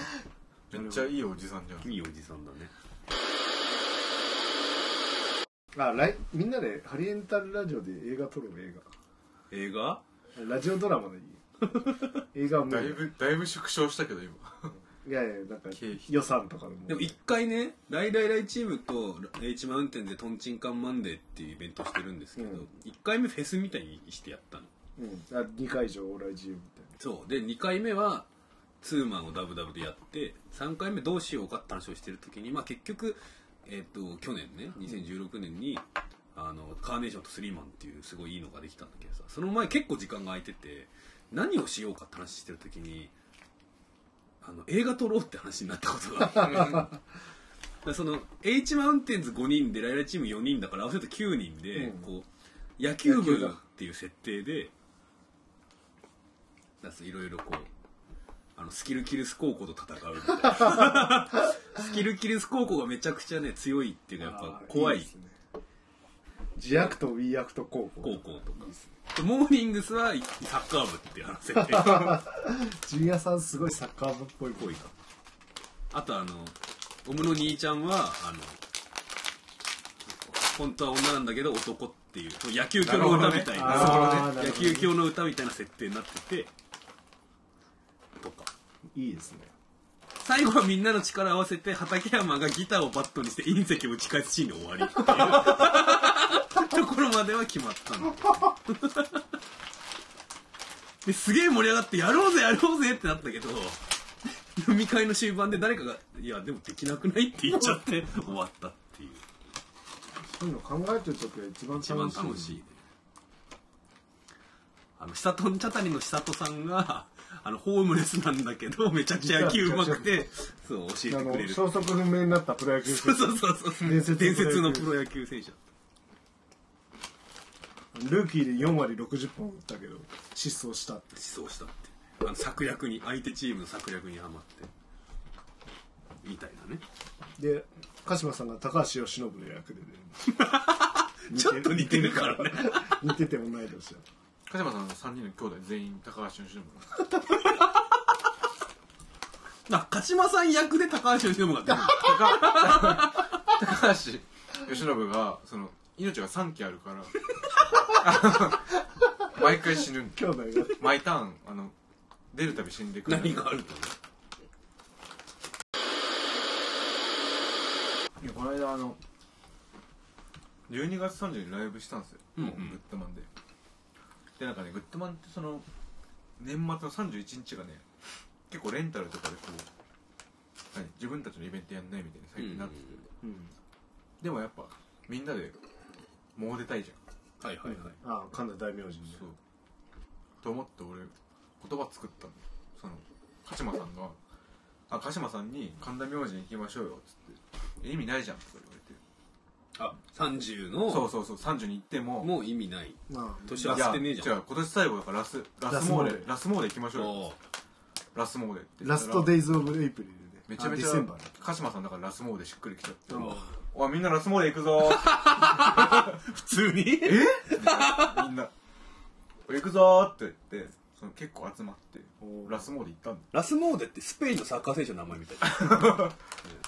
きめっちゃいいおじさんじゃんていいおじさんだねあ来みんなでハリエンタルラジオで映画撮ろう映映画画ラジオドラマでいい映画はもうだいぶだいぶ縮小したけど今いやいやなんか経費予算とかの問題でも一回ね、ライライライチームと H マウンテンでトンチンカンマンデーっていうイベントしてるんですけどうん、一回目フェスみたいにしてやったの。うん、あ2回以上オーライ自由みたいなそう。で、二回目は、ツーマンをダブダブでやって、三回目どうしようかって話をしてる時に、まあ結局、えっ、と、去年ね、2016年に、あの、カーネーションとスリーマンっていうすごいいいのができたんだけどさ、その前結構時間が空いてて、何をしようかって話してる時に、あの、映画撮ろうって話になったことが。だ からその H マウンテンズ5人でライライチーム4人だから合わせると9人で、うんこう野球部野球だっていう設定でだからいろいろこうあのスキルキルス高校と戦うみたいなスキルキルス高校がめちゃくちゃね強いっていうかやっぱ怖いですね自悪と We 悪と高校高校とかでモーニングスはいサッカー部っていう話設定 ジュニアさんすごいサッカー部っぽいぽいかあとあのオムの兄ちゃんはあの本当は女なんだけど男っていう野球教の歌みたいななるほどねあーなる野ほどね球教の歌みたいな設定になっててとかいいですね最後はみんなの力を合わせて畠山がギターをバットにして隕石を打ち返すシーンで終わりっていうところまでは決まったんだけどですげえ盛り上がってやろうぜやろうぜってなったけど飲み会の終盤で誰かが「いやでもできなくない?」って言っちゃって終わったっていうそういうの考えてる時は一番楽し一い番楽しいねあの久富茶谷の久戸さんがあのホームレスなんだけどめちゃくちゃ野球うまくてそう教えあてくれのる消息不明になったプロ野球選そうそうそうそ伝う伝説説ののプロ野球選手だっ手ルーキーで4割60本打ったけど失踪したってた失踪したってあの策略に相手チームの策略にハマってみたいなねで鹿島さんが高橋由伸の役でね ちょっと似てるからね似ててもないでしょ鹿島さんの3人の兄弟全員高橋由伸な鹿島さん役で高橋由伸が出てくる高橋由伸がその命が3期あるから あの毎回死ぬんだ兄弟が毎ターンあの出るたび死んでくる何があるといやこの間あの12月30日にライブしたんですよ、うんうんもうグッドマンででなんかねグッドマンってその年末の31日がね結構レンタルとかでこう何自分たちのイベントやんないみたいな最近なってて、うんうんうんでもやっぱみんなでもう出たいじはいはいはいああ神田大明神ゃんでそうと思って俺言葉作ったんだよその鹿島さんが「あ鹿島さんに神田明神行きましょうよ」っつって「え意味ないじゃん」って言われてあ30そうのそうそう30に行ってももう意味ないああ年は捨てねえじゃんいや違う今年最後だからラスラスモーデラスモーデ行きましょうよおーラスモーデってラストデイズ・オブ・エイプリルでめちゃめちあゃディセンバーね鹿島さんだからラスモーデしっくりきちゃってうん「おいみんなラスモーデ行くぞ」普通にえみたいなみんな「行くぞ」って言ってその結構集まっておーラスモーデ行ったんだラスモーデってスペインのサッカー選手の名前みたい